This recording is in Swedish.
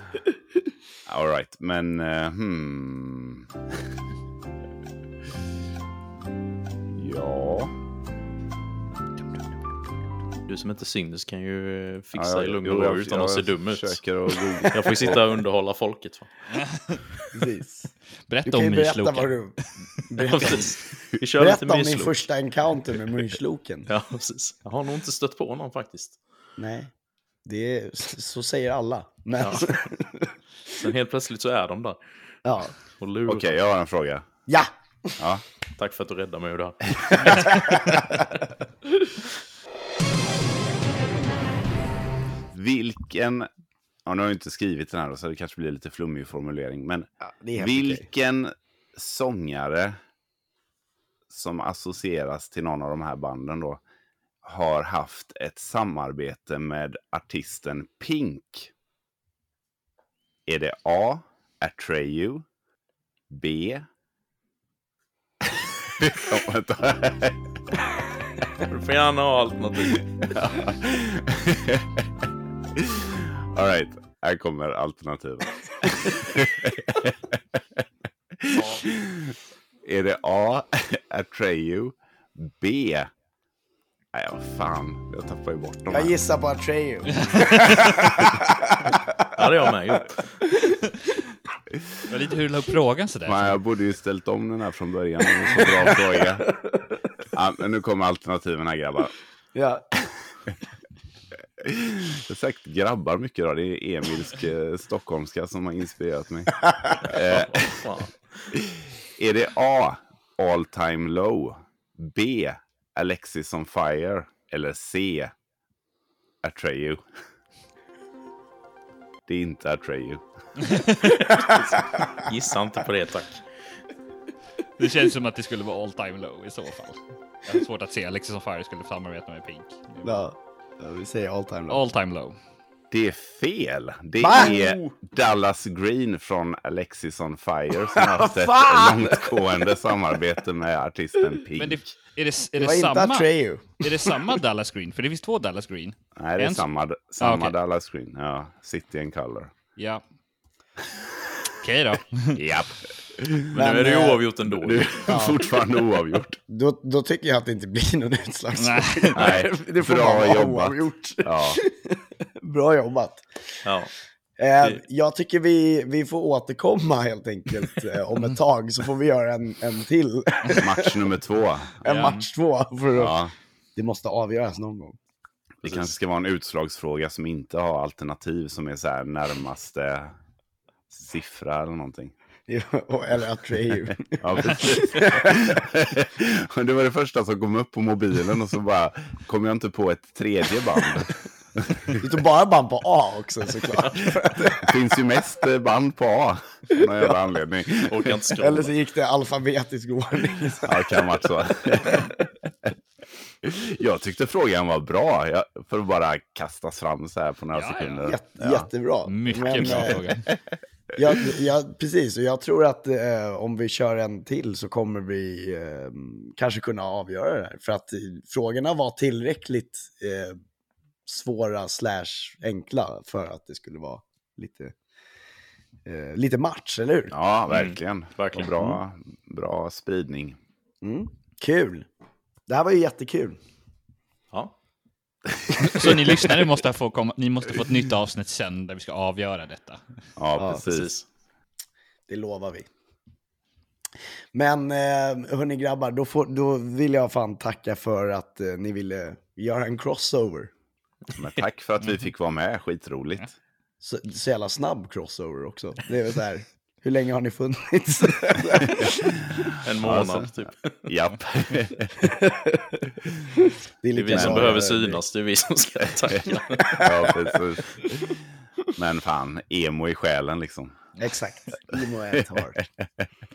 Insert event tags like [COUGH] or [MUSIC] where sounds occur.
All right, men eh, hmm. [LAUGHS] ja. Du som inte syns kan ju eh, Ja, fixa i lugn jo, och ro utan att se jag dum ut. försöker att [LAUGHS] googla. Jag får ju sitta och underhålla [LAUGHS] folket. Va? Precis. Du Berätta kan ju om berätta mysloken. vad du... Ja, precis. Vi kör Berätta lite om din myslok. första encounter med munsloken. Ja, precis. Jag har nog inte stött på någon faktiskt. Nej, det är, så säger alla. Men, ja. [LAUGHS] Sen helt plötsligt så är de där. ja. Och lurar. Okej, jag har en fråga. Ja. Tack för att du räddade mig ur det här. Vilken... Ja, nu har jag inte skrivit den här då, så det kanske blir lite flummig formulering. Men det är helt okej. vilken sångare som associeras till någon av de här banden då har haft ett samarbete med artisten Pink? Är det A. Atreyu? B. [LAUGHS] Kom, vänta. Mm. Du får gärna ha alternativ. [LAUGHS] All right, här kommer alternativet. [LAUGHS] Är det A, Atreyu, B? Nej, vad fan, jag tappar ju bort dem Jag här. gissar [LAUGHS] på Atreyu. Ja, det har jag med gjort. Det var lite hur du la upp frågan sådär. Men jag borde ju ställt om den här från början. Det är så [LAUGHS] bra fråga. Ja, men nu kommer alternativen här grabbar. Ja. Jag har sagt grabbar mycket idag. Det är Emils eh, stockholmska som har inspirerat mig. [LAUGHS] Fan. Är det A. All time low. B. Alexis on fire. Eller C. Atreyu. [LAUGHS] Det är inte Atreyu. Gissa inte på det, tack. Det känns som att det skulle vara all time low i så fall. Jag har svårt att se Alexis on Fire skulle samarbeta med Pink. Ja. Ja, Vi säger all time low. All time low. Det är fel. Det Va? är Dallas Green från Alexis on fire [LAUGHS] som har haft ett Fan! långtgående samarbete med artisten Pink. Men det, är det, är det, Det var inte samma? Atreyu. Är det samma Dallas Green? För det finns två Dallas Green. Nej, det är en- samma, samma okej. Dallas Green. Ja, City and [LAUGHS] Color. Ja. [LAUGHS] Okej då. Japp. Men nu är det eh, ju oavgjort ändå. Du är fortfarande [LAUGHS] oavgjort. Då, då tycker jag att det inte blir någon utslagsfråga. Nej. Nej, [LAUGHS] Det får bra bara vara jobbat. oavgjort. Ja. Bra jobbat. Ja. Eh, jag tycker vi, vi får återkomma helt enkelt eh, om ett tag, så får vi göra en, en till, Match nummer två. en match två. För att, Ja, Det måste avgöras någon gång. [LAUGHS] det kanske ska vara en utslagsfråga som inte har alternativ som är så här närmaste siffra eller någonting. Eller Atreyu. Ja, precis. [LAUGHS] Och det var det första som kom upp på mobilen och så bara kom jag inte på ett tredje band. Det står bara band på A [LAUGHS] också såklart. Det [LAUGHS] finns ju mest eh, band på A. Av någon jävla anledning. Orkar inte Eller scrolla. så gick det alfabetisk ordning. Ja, det kan vara så. Jag tyckte frågan var bra, jag, för att bara kastas fram så här på några Ja, ja. sekunder. [LAUGHS] Jätte, Jättebra. Mycket Men, bra eh, fråga. Jag, jag, precis, och jag tror att eh, om vi kör en till så kommer vi eh, kanske kunna avgöra det här. För att eh, frågorna var tillräckligt eh, svåra slash enkla för att det skulle vara lite, eh, lite match, eller hur? Ja, Mm, verkligen. Mm. verkligen. Och bra, bra spridning. Mm. Kul! Det här var ju jättekul. Ja. Så ni lyssnare måste få, komma, ni måste få ett nytt avsnitt sen där vi ska avgöra detta. Ja, Ja, precis. Det lovar vi. Men eh, hörni grabbar, då, får, då vill jag fan tacka för att eh, ni ville göra en crossover. Men tack för att vi fick vara med, skitroligt. så, så jävla snabb crossover också. Det är väl så här, [LAUGHS] hur länge har ni [LAUGHS] funnits? En månad Alltså. typ. [LAUGHS] Japp. Det är Det är vi som eh, behöver synas, det är vi som ska tacka. ja, precis. Men fan, emo i själen liksom. [LAUGHS] Exakt, emo är ett heart.